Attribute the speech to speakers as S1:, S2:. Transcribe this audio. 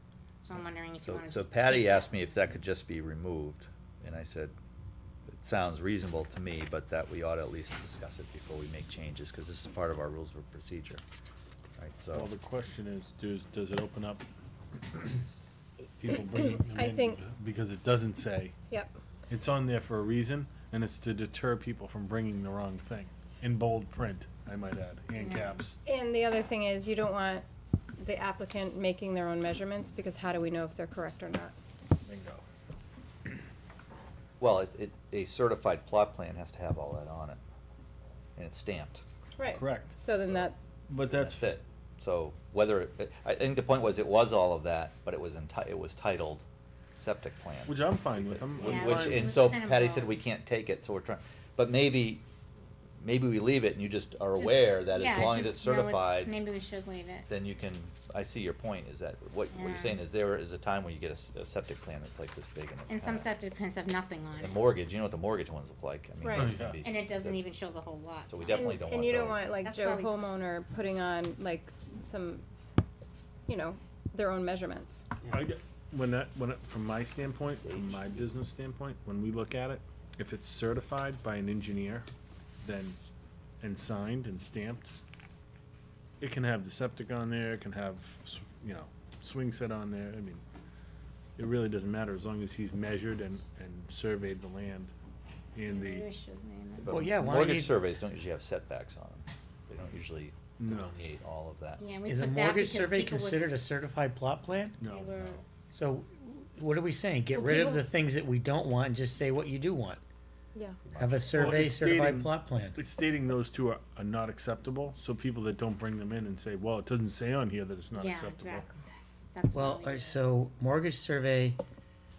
S1: So I'm wondering if you
S2: So-
S1: wanna just.
S2: So Patty
S1: take-
S2: asked me if that could just be removed, and I said, it sounds reasonable to me, but that we ought to at least discuss it before we make changes, cause this is part of our rules of procedure, right,
S3: Well,
S2: so.
S3: the question is, does, does it open up people bringing them
S4: I
S3: in?
S4: think-
S3: Because it doesn't say,
S4: Yep,
S3: it's on there for a reason, and it's to deter people from bringing the wrong thing, in bold print, I might add, and
S1: Yeah.
S3: caps.
S4: and the other thing is, you don't want the applicant making their own measurements, because how do we know if they're correct or not?
S3: Bingo.
S2: Well, it, it, a certified plot plan has to have all that on it, and it's stamped.
S4: Right.
S3: Correct,
S4: So then that,
S3: but that's.
S2: That's it. So whether, it- I think the point was it was all of that, but it was enti- it was titled septic plan.
S3: Which I'm fine with, I'm-
S1: I'm
S2: Which,
S1: fine.
S2: and so
S1: Kind of
S2: Patty
S1: both.
S2: said we can't take it, so we're trying, but maybe, maybe we leave it and you just are
S1: Just-
S2: aware that as
S1: yeah,
S2: long as it's
S1: just know
S2: certified,
S1: Maybe we should leave it.
S2: then you can, I see your point, is that, what, what
S1: Yeah.
S2: you're saying is there is a time when you get a s- a, septic plan that's like this big and it
S1: And some
S2: kinda-
S1: septic plans have nothing on
S2: The
S1: it.
S2: mortgage, you know what the mortgage ones look like, I mean,
S4: Right.
S2: that's
S3: Oh,
S2: gonna
S3: yeah.
S2: be.
S1: And it doesn't
S2: that-
S1: even show the whole lot.
S2: So we
S1: size.
S2: definitely
S4: and-
S2: don't
S4: And
S2: want
S4: you don't
S2: those.
S4: want, like,
S1: That's
S4: Joe
S1: why we-
S4: homeowner putting on, like, some, you know, their own measurements.
S3: I get, when that, when, it- from my standpoint, from
S2: Age.
S3: my business standpoint, when we look at it, if it's certified by an engineer, then, and signed and stamped, it can have the septic on there, it can have, s- you know, swing set on there, I mean, it really doesn't matter as long as he's measured and, and surveyed the land and
S1: Maybe we
S3: the,
S1: should name it.
S2: But
S5: Well, yeah, why don't you-
S2: Mortgage surveys don't usually have setbacks on them, they don't usually
S3: No.
S2: delineate all of that.
S1: Yeah, we
S5: Is a
S1: put that
S5: mortgage
S1: because
S5: survey
S1: people were
S5: considered a
S1: s-
S5: certified plot plan?
S1: they
S3: no,
S1: were-
S3: no.
S5: So what are we saying? Get
S1: Well,
S5: rid of
S1: people-
S5: the things that we don't want and just say what you do want.
S4: Yeah.
S5: Have a survey
S3: it's
S5: certified
S3: stating-
S5: plot plan.
S3: It's stating those two are, are not acceptable, so people that don't bring them in and say, well, it doesn't say on here that it's not
S1: Yeah,
S3: acceptable.
S5: uh,
S1: exactly. That's, that's why
S5: Well,
S1: we
S5: uh,
S1: did it.
S5: so mortgage survey